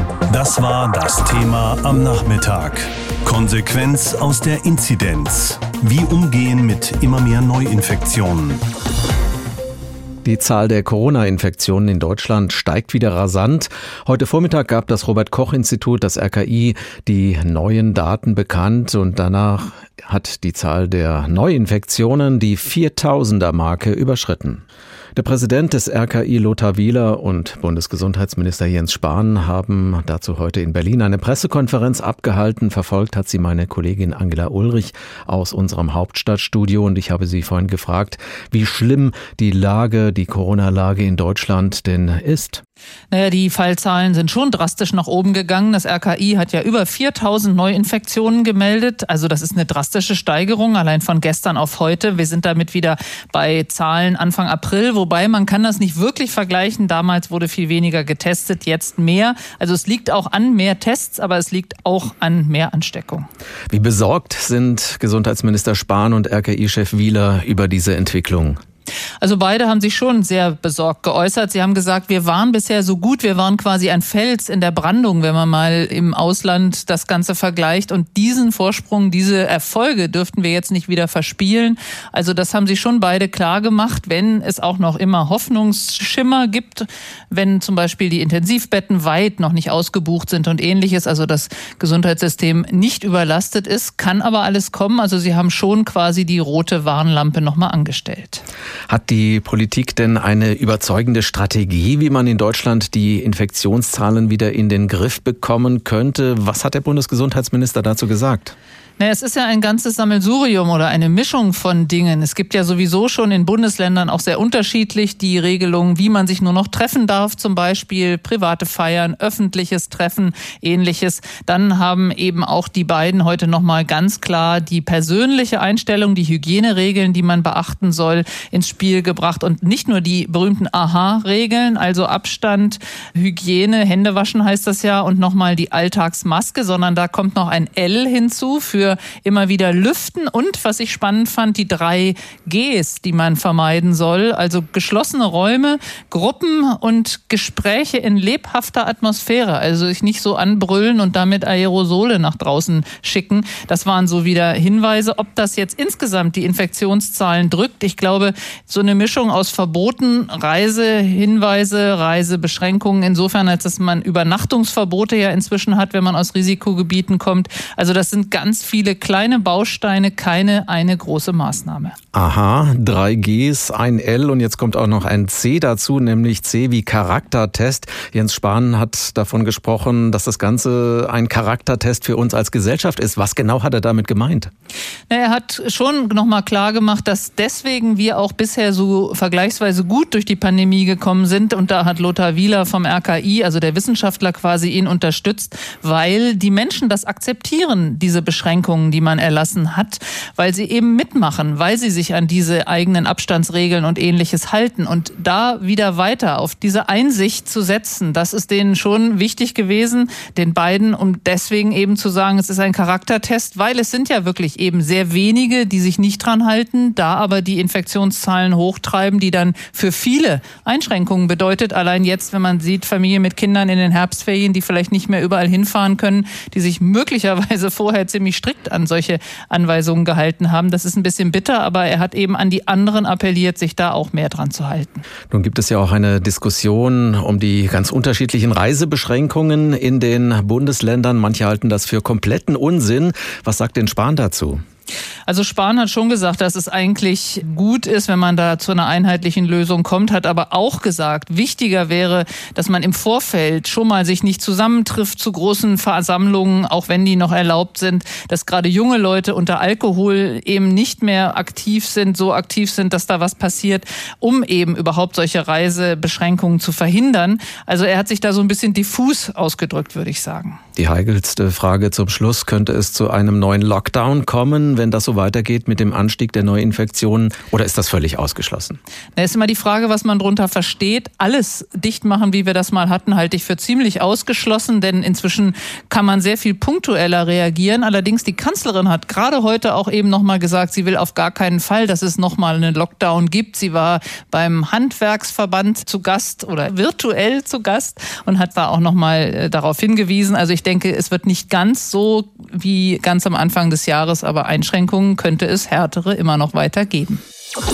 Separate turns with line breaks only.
Das war das Thema am Nachmittag. Konsequenz aus der Inzidenz. Wie umgehen mit immer mehr Neuinfektionen.
Die Zahl der Corona-Infektionen in Deutschland steigt wieder rasant. Heute Vormittag gab das Robert Koch Institut, das RKI, die neuen Daten bekannt und danach hat die Zahl der Neuinfektionen die 4000er Marke überschritten. Der Präsident des RKI Lothar Wieler und Bundesgesundheitsminister Jens Spahn haben dazu heute in Berlin eine Pressekonferenz abgehalten. Verfolgt hat sie meine Kollegin Angela Ulrich aus unserem Hauptstadtstudio und ich habe sie vorhin gefragt, wie schlimm die Lage, die Corona-Lage in Deutschland denn ist.
Naja, die Fallzahlen sind schon drastisch nach oben gegangen. Das RKI hat ja über 4000 Neuinfektionen gemeldet. Also das ist eine drastische Steigerung allein von gestern auf heute. Wir sind damit wieder bei Zahlen Anfang April, wobei man kann das nicht wirklich vergleichen. Damals wurde viel weniger getestet, jetzt mehr. Also es liegt auch an mehr Tests, aber es liegt auch an mehr Ansteckung.
Wie besorgt sind Gesundheitsminister Spahn und RKI-Chef Wieler über diese Entwicklung?
Also beide haben sich schon sehr besorgt geäußert. Sie haben gesagt, wir waren bisher so gut, wir waren quasi ein Fels in der Brandung, wenn man mal im Ausland das Ganze vergleicht. Und diesen Vorsprung, diese Erfolge dürften wir jetzt nicht wieder verspielen. Also das haben sie schon beide klar gemacht, wenn es auch noch immer Hoffnungsschimmer gibt, wenn zum Beispiel die Intensivbetten weit noch nicht ausgebucht sind und ähnliches, also das Gesundheitssystem nicht überlastet ist, kann aber alles kommen. Also sie haben schon quasi die rote Warnlampe nochmal angestellt.
Hat die Politik denn eine überzeugende Strategie, wie man in Deutschland die Infektionszahlen wieder in den Griff bekommen könnte? Was hat der Bundesgesundheitsminister dazu gesagt?
Naja, es ist ja ein ganzes Sammelsurium oder eine Mischung von Dingen. Es gibt ja sowieso schon in Bundesländern auch sehr unterschiedlich die Regelungen, wie man sich nur noch treffen darf, zum Beispiel private Feiern, öffentliches Treffen, ähnliches. Dann haben eben auch die beiden heute nochmal ganz klar die persönliche Einstellung, die Hygieneregeln, die man beachten soll, ins Spiel gebracht und nicht nur die berühmten Aha-Regeln, also Abstand, Hygiene, Händewaschen heißt das ja und nochmal die Alltagsmaske, sondern da kommt noch ein L hinzu für für immer wieder lüften und, was ich spannend fand, die drei Gs, die man vermeiden soll. Also geschlossene Räume, Gruppen und Gespräche in lebhafter Atmosphäre. Also sich nicht so anbrüllen und damit Aerosole nach draußen schicken. Das waren so wieder Hinweise. Ob das jetzt insgesamt die Infektionszahlen drückt, ich glaube, so eine Mischung aus Verboten, Reisehinweise, Reisebeschränkungen, insofern, als dass man Übernachtungsverbote ja inzwischen hat, wenn man aus Risikogebieten kommt. Also das sind ganz viele viele kleine Bausteine, keine eine große Maßnahme.
Aha, drei Gs, ein L und jetzt kommt auch noch ein C dazu, nämlich C wie Charaktertest. Jens Spahn hat davon gesprochen, dass das Ganze ein Charaktertest für uns als Gesellschaft ist. Was genau hat er damit gemeint?
Er hat schon nochmal klar gemacht, dass deswegen wir auch bisher so vergleichsweise gut durch die Pandemie gekommen sind. Und da hat Lothar Wieler vom RKI, also der Wissenschaftler quasi ihn unterstützt, weil die Menschen das akzeptieren, diese Beschränkungen Beschränkungen, die man erlassen hat, weil sie eben mitmachen, weil sie sich an diese eigenen Abstandsregeln und ähnliches halten. Und da wieder weiter auf diese Einsicht zu setzen, das ist denen schon wichtig gewesen, den beiden, um deswegen eben zu sagen, es ist ein Charaktertest, weil es sind ja wirklich eben sehr wenige, die sich nicht dran halten, da aber die Infektionszahlen hochtreiben, die dann für viele Einschränkungen bedeutet. Allein jetzt, wenn man sieht, Familie mit Kindern in den Herbstferien, die vielleicht nicht mehr überall hinfahren können, die sich möglicherweise vorher ziemlich strikt strikt an solche Anweisungen gehalten haben. Das ist ein bisschen bitter, aber er hat eben an die anderen appelliert, sich da auch mehr dran zu halten.
Nun gibt es ja auch eine Diskussion um die ganz unterschiedlichen Reisebeschränkungen in den Bundesländern. Manche halten das für kompletten Unsinn. Was sagt denn Spahn dazu?
Also Spahn hat schon gesagt, dass es eigentlich gut ist, wenn man da zu einer einheitlichen Lösung kommt, hat aber auch gesagt, wichtiger wäre, dass man im Vorfeld schon mal sich nicht zusammentrifft zu großen Versammlungen, auch wenn die noch erlaubt sind, dass gerade junge Leute unter Alkohol eben nicht mehr aktiv sind, so aktiv sind, dass da was passiert, um eben überhaupt solche Reisebeschränkungen zu verhindern. Also er hat sich da so ein bisschen diffus ausgedrückt, würde ich sagen.
Die heikelste Frage zum Schluss, könnte es zu einem neuen Lockdown kommen, wenn das so weitergeht mit dem Anstieg der Neuinfektionen oder ist das völlig ausgeschlossen?
Da ist immer die Frage, was man darunter versteht. Alles dicht machen, wie wir das mal hatten, halte ich für ziemlich ausgeschlossen, denn inzwischen kann man sehr viel punktueller reagieren. Allerdings die Kanzlerin hat gerade heute auch eben nochmal gesagt, sie will auf gar keinen Fall, dass es nochmal einen Lockdown gibt. Sie war beim Handwerksverband zu Gast oder virtuell zu Gast und hat da auch nochmal äh, darauf hingewiesen. Also ich denke, es wird nicht ganz so wie ganz am Anfang des Jahres, aber Einschränkungen könnte es härtere immer noch weiter geben.